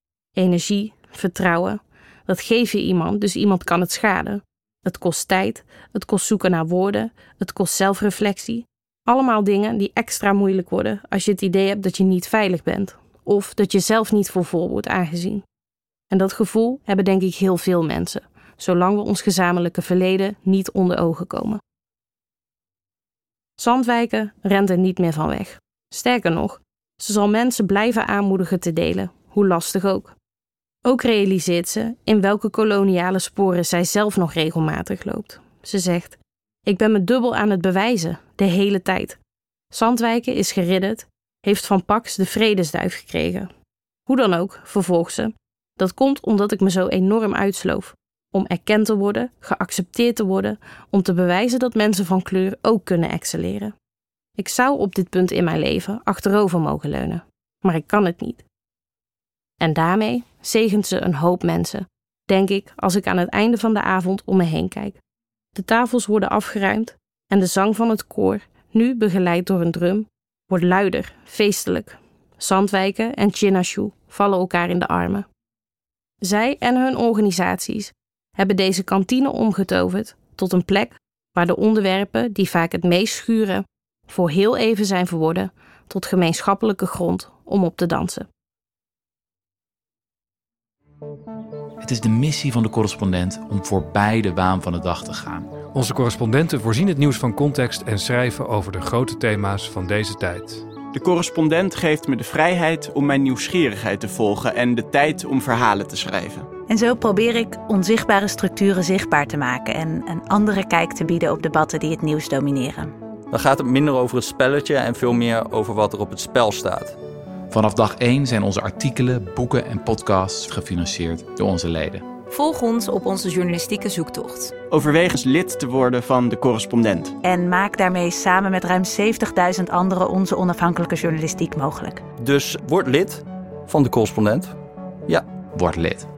Energie, vertrouwen, dat geef je iemand, dus iemand kan het schaden. Het kost tijd, het kost zoeken naar woorden, het kost zelfreflectie. Allemaal dingen die extra moeilijk worden als je het idee hebt dat je niet veilig bent of dat je zelf niet voor vol wordt aangezien. En dat gevoel hebben denk ik heel veel mensen, zolang we ons gezamenlijke verleden niet onder ogen komen. Zandwijken rent er niet meer van weg. Sterker nog, ze zal mensen blijven aanmoedigen te delen, hoe lastig ook. Ook realiseert ze in welke koloniale sporen zij zelf nog regelmatig loopt. Ze zegt: Ik ben me dubbel aan het bewijzen, de hele tijd. Zandwijken is geridderd, heeft van Pax de vredesduif gekregen. Hoe dan ook, vervolgt ze, dat komt omdat ik me zo enorm uitsloof. Om erkend te worden, geaccepteerd te worden, om te bewijzen dat mensen van kleur ook kunnen excelleren. Ik zou op dit punt in mijn leven achterover mogen leunen, maar ik kan het niet. En daarmee zegent ze een hoop mensen, denk ik als ik aan het einde van de avond om me heen kijk. De tafels worden afgeruimd en de zang van het koor, nu begeleid door een drum, wordt luider, feestelijk. Zandwijken en Chinashu vallen elkaar in de armen. Zij en hun organisaties hebben deze kantine omgetoverd tot een plek waar de onderwerpen die vaak het meest schuren, voor heel even zijn verworden tot gemeenschappelijke grond om op te dansen. Het is de missie van de correspondent om voorbij de waan van de dag te gaan. Onze correspondenten voorzien het nieuws van context en schrijven over de grote thema's van deze tijd. De correspondent geeft me de vrijheid om mijn nieuwsgierigheid te volgen en de tijd om verhalen te schrijven. En zo probeer ik onzichtbare structuren zichtbaar te maken en een andere kijk te bieden op debatten die het nieuws domineren. Dan gaat het minder over het spelletje en veel meer over wat er op het spel staat. Vanaf dag 1 zijn onze artikelen, boeken en podcasts gefinancierd door onze leden. Volg ons op onze journalistieke zoektocht. Overweeg eens lid te worden van de correspondent. En maak daarmee samen met ruim 70.000 anderen onze onafhankelijke journalistiek mogelijk. Dus word lid van de correspondent. Ja. Word lid.